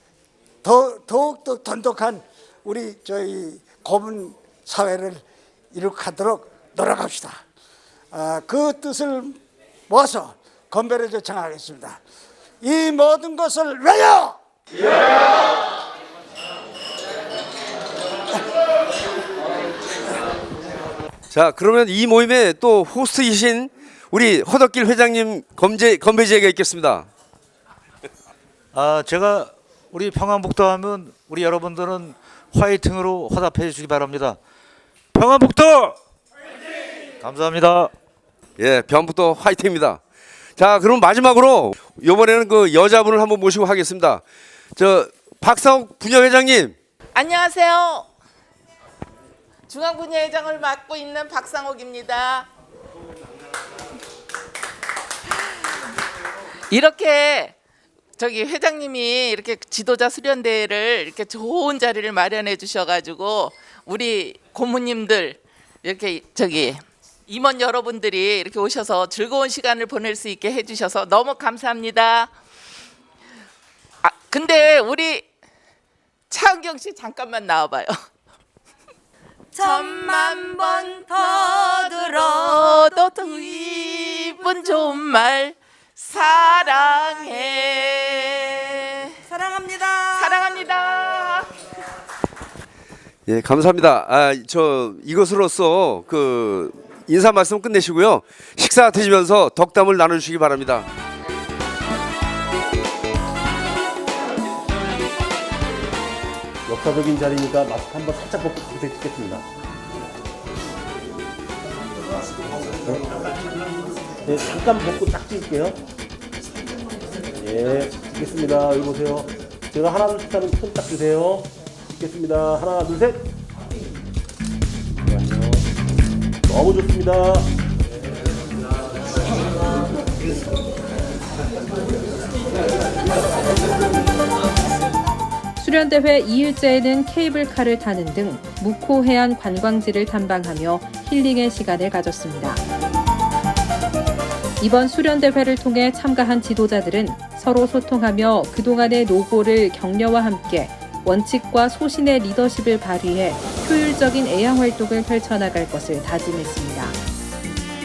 더, 더욱더 돈독한 우리 저희 고문 사회를 이룩하도록 노력합시다. 아, 그 뜻을 모아서 건배를 요청하겠습니다. 이 모든 것을 왜요? 자 그러면 이 모임에 또 호스트이신 우리 허덕길 회장님 검제 건배 제의가 있겠습니다. 아, 제가 우리 평안북도 하면 우리 여러분들은 화이팅으로 화답해 주시기 바랍니다. 평안북도 감사합니다. 예, 변부터 화이팅입니다. 자, 그럼 마지막으로 이번에는 그 여자분을 한번 모시고 하겠습니다. 저 박사옥 분야회장님, 안녕하세요. 중앙분야회장을 맡고 있는 박상옥입니다. 이렇게 저기 회장님이 이렇게 지도자 수련대회를 이렇게 좋은 자리를 마련해 주셔가지고 우리 고모님들 이렇게 저기 임원 여러분들이 이렇게 오셔서 즐거운 시간을 보낼 수 있게 해주셔서 너무 감사합니다. 아 근데 우리 차은경 씨 잠깐만 나와봐요. 천만 번더 들어도 기분 좋은 말 사랑해 사랑합니다. 사랑합니다. 예, 감사합니다. 아, 저 이것으로써 그 인사 말씀 끝내시고요. 식사 드시면서 덕담을 나눠주시기 바랍니다. 역사적인 자리니까 마스크 한번 살짝 벗고 상태 찍겠습니다. 네, 잠깐 벗고 딱 찍을게요. 예, 찍겠습니다. 여기 보세요. 제가 하나, 둘, 셋 하면 손딱 주세요. 찍겠습니다. 하나, 둘, 셋. 너무 좋습니다. 수련대회 2일째에는 케이블카를 타는 등 묵호 해안 관광지를 탐방하며 힐링의 시간을 가졌습니다. 이번 수련대회를 통해 참가한 지도자들은 서로 소통하며 그동안의 노고를 격려와 함께 원칙과 소신의 리더십을 발휘해 효율적인 애양 활동을 펼쳐나갈 것을 다짐했습니다.